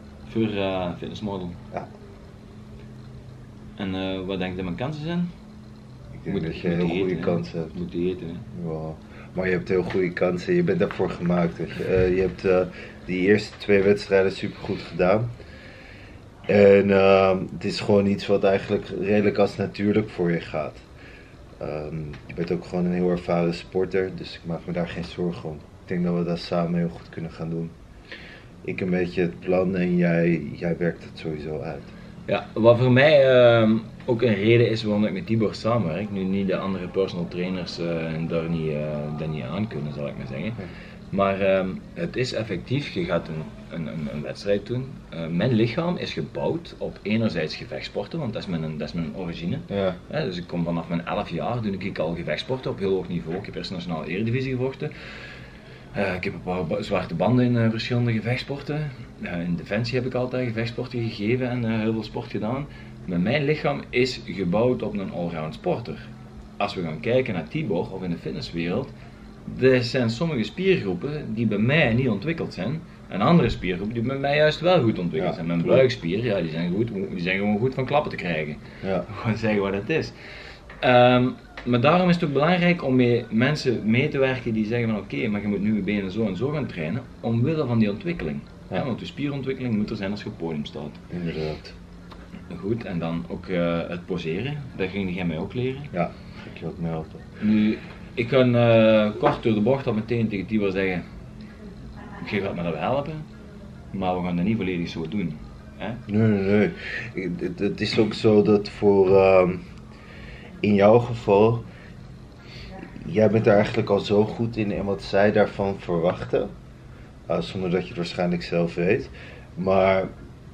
voor uh, fitnessmodel. Ja. En uh, wat denk je dat mijn kansen zijn? Ik denk dat je heel goede kansen hebt. Moet die eten, hè? Ja. Maar je hebt heel goede kansen, je bent daarvoor gemaakt. Weet je. Uh, je hebt die eerste twee wedstrijden super goed gedaan. En uh, het is gewoon iets wat eigenlijk redelijk als natuurlijk voor je gaat. Um, je bent ook gewoon een heel ervaren sporter, dus ik maak me daar geen zorgen om. Ik denk dat we dat samen heel goed kunnen gaan doen. Ik een beetje het plan en jij, jij werkt het sowieso uit. Ja, wat voor mij uh, ook een reden is waarom ik met Tibor samenwerk, nu niet de andere personal trainers uh, daar, niet, uh, daar niet aan kunnen, zal ik maar zeggen. Maar ehm, het is effectief, je gaat een, een, een wedstrijd doen. Uh, mijn lichaam is gebouwd op enerzijds gevechtsporten, want dat is mijn, dat is mijn origine. Ja. dus ik kom vanaf mijn 11 jaar, doe ik al gevechtsporten op heel hoog niveau. Ik heb eerst nationale eredivisie gevochten. Uh, ik heb een paar zwarte banden in uh, verschillende gevechtsporten. in Defensie heb ik altijd gevechtsporten gegeven en heel veel sport gedaan. Maar mijn lichaam is gebouwd op een allround sporter. Als we gaan kijken naar Tibor of in de fitnesswereld, er zijn sommige spiergroepen die bij mij niet ontwikkeld zijn. En andere spiergroepen die bij mij juist wel goed ontwikkeld zijn. Mijn buikspier, ja, die zijn, goed, die zijn gewoon goed van klappen te krijgen. Ja. Gewoon zeggen wat het is. Um, maar daarom is het ook belangrijk om met mensen mee te werken die zeggen van oké, maar je moet nu je benen zo en zo gaan trainen, omwille van die ontwikkeling. Ja. want de spierontwikkeling moet er zijn als je op het podium staat. Inderdaad. Goed, en dan ook uh, het poseren, dat ging jij mij ook leren. Ja, ik je ook mee helpen. Nu, ik ga uh, kort door de bocht al meteen tegen Tibor zeggen, je gaat me dat helpen, maar we gaan dat niet volledig zo doen. Hè? Nee, nee, nee. Het is ook zo dat voor, uh, in jouw geval, jij bent er eigenlijk al zo goed in en wat zij daarvan verwachten, uh, zonder dat je het waarschijnlijk zelf weet. Maar